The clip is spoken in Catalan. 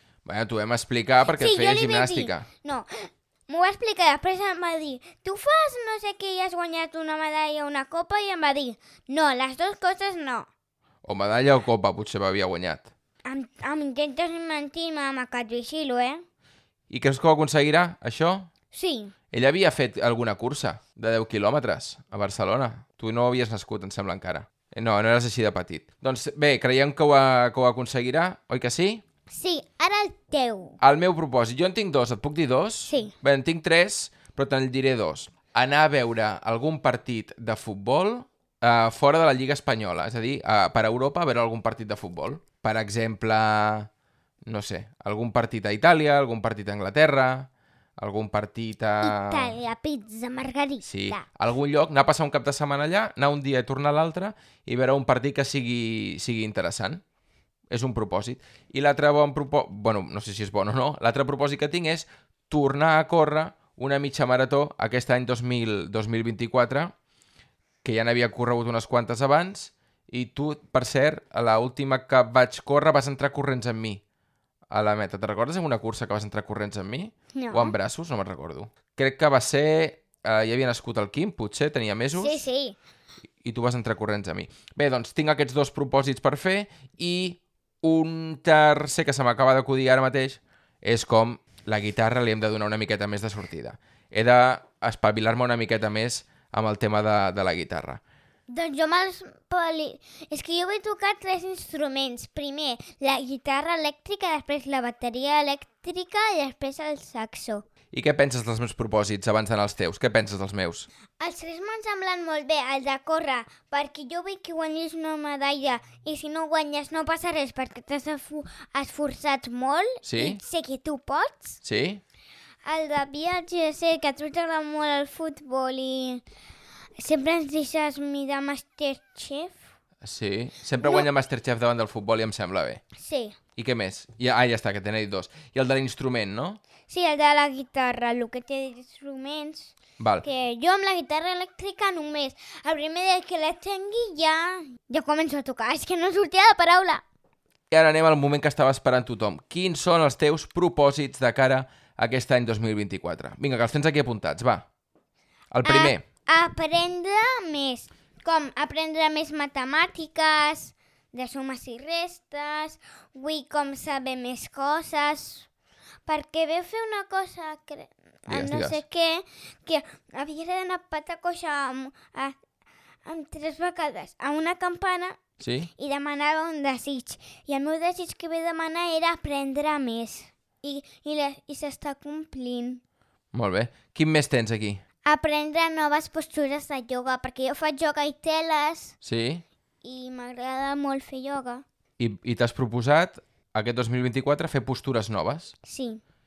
Bueno, t'ho vam explicar perquè Sí, et feia jo li vaig dir. gimnàstica. No, m'ho va explicar, després em va dir, tu fas no sé què i has guanyat una medalla o una copa i em va dir, no, les dues coses no. O medalla o copa, potser m'havia guanyat. Em, em intentes mentir, mama, que et vigilo, eh? I creus que ho aconseguirà, això? Sí, Ell havia fet alguna cursa de 10 quilòmetres a Barcelona. Tu no havies nascut, em sembla, encara. Eh, No, no eres així de petit. Doncs bé, creiem que ho, a- que ho aconseguirà, oi que sí? sí, ara el teu. El meu propòsit, jo en tinc dos, et puc dir dos? Sí. Bé, en tinc tres, però te'n diré dos. Anar a veure algun partit de futbol eh, fora de la Lliga Espanyola, és a dir, eh, per Europa a veure algun partit de futbol. Per exemple, no sé, algun partit a Itàlia, algun partit a Anglaterra, algun partit a... Itàlia, pizza, margarita. Ah. Sí, a algun lloc, anar a passar un cap de setmana allà, anar un dia i tornar l'altre i veure un partit que sigui, sigui interessant. És un propòsit. I l'altre bon propòsit... Bueno, no sé si és bon o no. L'altre propòsit que tinc és tornar a córrer una mitja marató aquest any 2000, 2024, que ja n'havia corregut unes quantes abans, i tu, per cert, a la última que vaig córrer vas entrar corrents amb mi a la meta. Te'n recordes en una cursa que vas entrar corrents amb mi? No. o amb braços, no me'n recordo. Crec que va ser... Eh, ja havia nascut el Quim, potser, tenia mesos, Sí, sí. i tu vas entrar corrents a mi. Bé, doncs tinc aquests dos propòsits per fer i un tercer que se m'acaba d'acudir ara mateix és com la guitarra li hem de donar una miqueta més de sortida. He d'espavilar-me una miqueta més amb el tema de, de la guitarra. Doncs jo me'ls... poli- És que jo vull tocar tres instruments. Primer, la guitarra elèctrica, després la bateria elèctrica i després el saxo. I què penses dels meus propòsits abans d'anar als teus? Què penses dels meus? Els tres m'han semblat molt bé, el de córrer, perquè jo vull que guanyis una medalla i si no guanyes no passa res perquè t'has esfo- esforçat molt Sí. i sé que tu pots. Sí? El de viatge, sé que a tu t'agrada molt el futbol i sempre ens deixes mirar Masterchef. Sí? Sempre no. guanya Masterchef davant del futbol i em sembla bé. Sí, I què més? Ja, ah, ja està, que te n'he dit dos. I el de l'instrument, no? sí, el de la guitarra, el que té instruments. Val. Que jo amb la guitarra elèctrica només, el primer dia que la tingui ja, ja començo a tocar. És que no sortia la paraula. I ara anem al moment que estava esperant tothom. Quins són els teus propòsits de cara a aquest any 2024? Vinga, que els tens aquí apuntats, va. El primer. A aprendre més, com aprendre més matemàtiques, de sumes i restes, vull com saber més coses, perquè veu fer una cosa, cre... Digues, no digues. sé què, que havia d'anar a patar coixa amb, a, amb tres vegades a una campana Sí? i demanava un desig. I el meu desig que vaig demanar era aprendre més. I, i, la- i s'està complint Molt bé. Quin més tens aquí? aprendre noves postures de ioga, perquè jo faig ioga i teles Sí? i m'agrada molt fer ioga. I, i t'has proposat aquest 2024 fer postures noves. Sí,